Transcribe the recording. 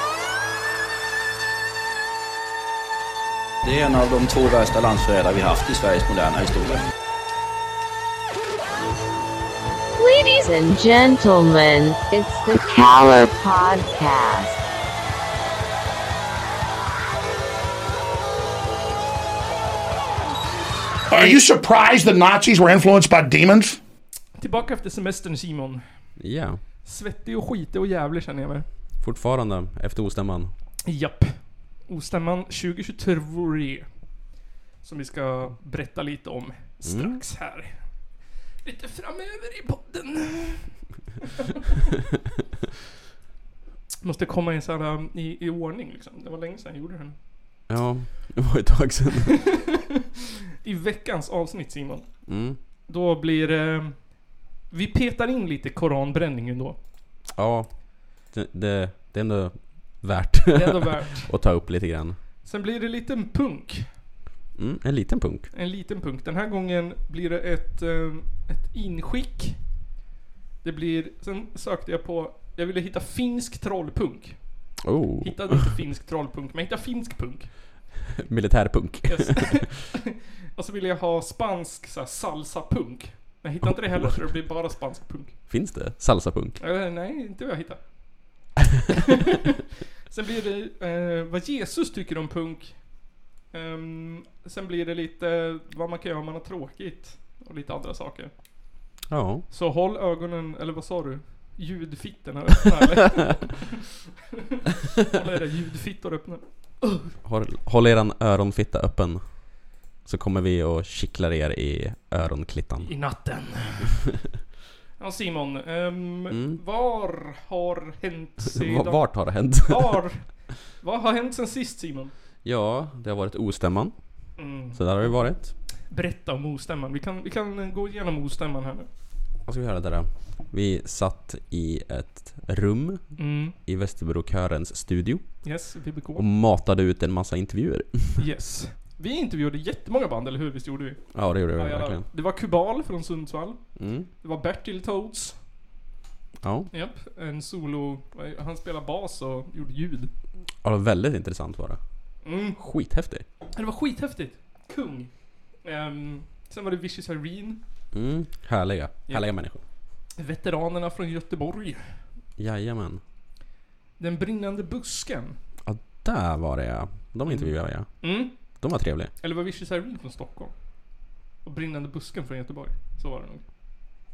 Det är en av de två värsta landsförrädare vi haft i Sveriges moderna historia. Ladies and gentlemen, it's the Caller Podcast. Are you surprised the Nazis were influenced by demons? Tillbaka efter semestern Simon. Ja, Svettig och skitig och jävlig känner jag mig. fortfarande efter ostämman. Japp. Ostämman 2023. Som vi ska berätta lite om strax här. Lite framöver i podden. Måste komma i, så här, um, i, i ordning liksom. Det var länge sedan jag gjorde den. Ja, det var ett tag sedan. I veckans avsnitt Simon. Mm. Då blir eh, Vi petar in lite koranbränning ändå. Ja, det, det, det är ändå värt Det är ändå värt. att ta upp lite grann. Sen blir det lite punk. Mm, en liten punk. En liten punkt. Den här gången blir det ett, eh, ett inskick. Det blir... Sen sökte jag på... Jag ville hitta finsk trollpunk. Oh, Hittade inte finsk trollpunk, men jag hittade finsk punk. militärpunk. Yes. och så ville jag ha spansk så här, salsa-punk. Men jag hittade inte det heller, så det blir bara spansk punk. Finns det? Salsapunk? Eh, nej, inte vad jag hittade. sen blir det eh, vad Jesus tycker om punk. Ehm, sen blir det lite vad man kan göra om man har tråkigt. Och lite andra saker. Ja. Så håll ögonen, eller vad sa du? Ljudfittorna öppna eller? håll era ljudfittor öppna. Håll, håll eran öronfitta öppen. Så kommer vi och kittlar er i öronklittan. I natten. Ja Simon, ehm, Mm. var har hänt V- sedan... Vart har det hänt? Var? Vad har hänt sen sist Simon? Ja, det har varit ostämman. Mm. Så där har det varit. Berätta om ostämman. Vi kan, vi kan gå igenom ostämman här nu. Vad ska vi göra där då? Vi satt i ett rum Mm. i Västerbrokörens studio Yes, VBK. och matade ut en massa intervjuer. Yes. Vi intervjuade jättemånga band, eller hur? Visst gjorde vi? Ja, det gjorde vi Ja, jävlar. verkligen. det var Kubal från Sundsvall. Mm. Det var Bertil Toads. Ja. Japp, en solo... Han spelar bas och gjorde ljud. ja, det var väldigt intressant var det. Mm. Skithäftig. Det var skithäftigt. Kung. Ehm, sen var det Vicious Irene. Mm. Härliga. Härliga människor. Veteranerna från Göteborg. Jajamän. Den brinnande busken. Ja, där var det ja. De intervjuade jag. Mm. De var trevliga. Eller var Vicious Irene från Stockholm? Och brinnande busken från Göteborg. Så var det nog.